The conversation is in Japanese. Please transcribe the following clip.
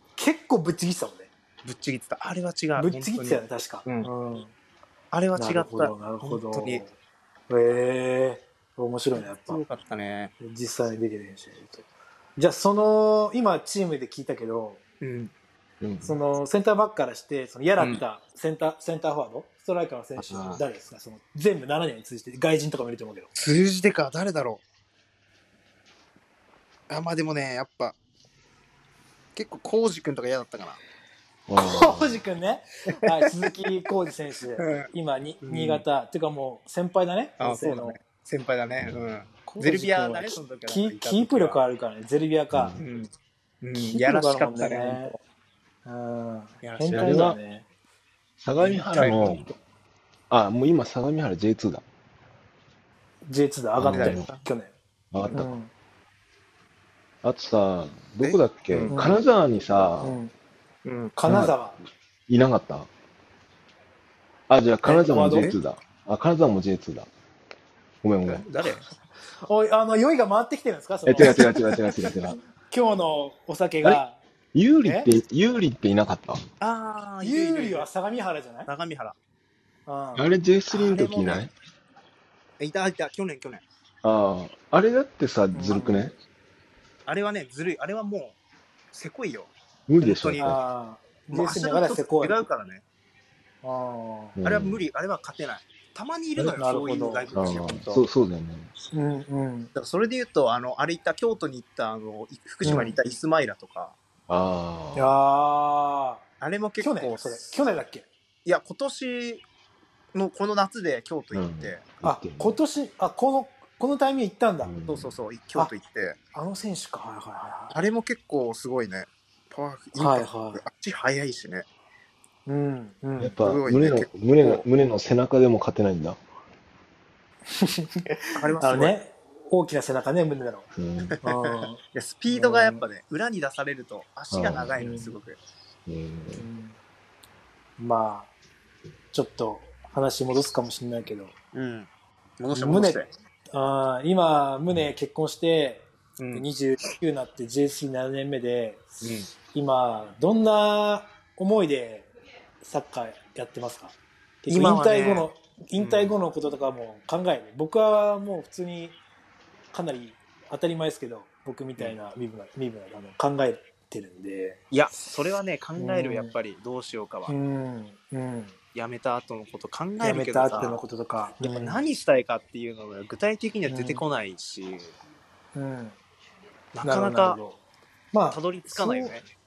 結構ぶっちぎってたもんね。ぶっちぎってたあれは違うぶっちぎってたよね、本確か。うんん当にあれは違なったるほど、なるほど。本当にへえ面白いね、やっぱ強。かったね実際にできる練習と。じゃあ、その、今、チームで聞いたけど、うんうんそのセンターバックからして、その嫌だったセンター、センターフォワード、ストライカーの選手は誰ですかその全部7年に通じて、外人とかもいると思うけど。通じてか誰だろうあまあでもねやっぱ結構浩二君とか嫌だったかな浩二君ね、はい、鈴木浩二選手、今に、 うん新潟、っていうかもう先輩だね、あ高そ生うだのね先輩だねうん浩二君はゼルビアだねその時はキーキープ力あるるからね、ゼルビアか。ううんうんキープやらし力あるかっもんたね。うんやら変しい態だよね。相模原の、あ、もう今、相模原 J2 だ。 J2 で上がったようん、去年。上がったうか。んあとさ、どこだっけ、うん金沢にさ、うんうん金沢、いなかったあ、じゃあ金沢もフォワー J2 だ。あ、金沢も J2 だ。ごめんごめん。誰おいあの酔いが回ってきてるんですか、そえ、の違う今日違う違う違う違う違う。のお酒が。有利って、有利っていなかったああ有利は相模原じゃない、相模原うんあれ J3 の時いあれなもいいたいた去年去年ああ、あれだってさ、ずるくねあれはねずるいあれはもうせこいよ無理でしょ本当にあああ、もう J3 だからせこい。違うからねあれあれは無理あれは勝てないたまにいるのよなるそほうどいう外ああ国人本当そう、そうだよね。ーうんうん。だからそれで言うと、あの、あれ行った、京都に行った、あの、い福島に行ったイスマイラとか、あいやあ。ーあれも結去構、年それ、去年だっけいや、今年のこの夏で京都行って、あ、今年、あ、この、このタイミング行ったんだ。うんそうそうそう、京都行って、あの選手か。はいはあれも結構すごいね。パワーフいはい。はいはあっち早いしね。い。うんうやっん。ぱ、すごいね胸の結、構胸の、胸の背中でも勝てないんだ。あれはあすのごい。ね、大きな背中ね、胸だろ。うん。うんいやスピードがやっぱね、裏に出されると足が長いのにすごく。うんまあ、ちょっと話戻すかもしれないけど、うん。戻して胸戻して。あー今、胸結婚して、うんで29になって JC7 年目で、今、どんな思いでサッカーやってますか結構今引はね退後の、引退後のこととかも考えない、僕はもう普通にかなり当たり前ですけど、僕みたいな身分が、身分があの考えてるんで、いや、それはね、考えうる、んやっぱり、どうしようかはう。ん、うん、やめた後のこと考えやるめけどた後のさ、こととか、やっぱうん何したいかっていうのが具体的には出てこないし、うん、なかなるほどるかほどまたあ、どり着かないよね。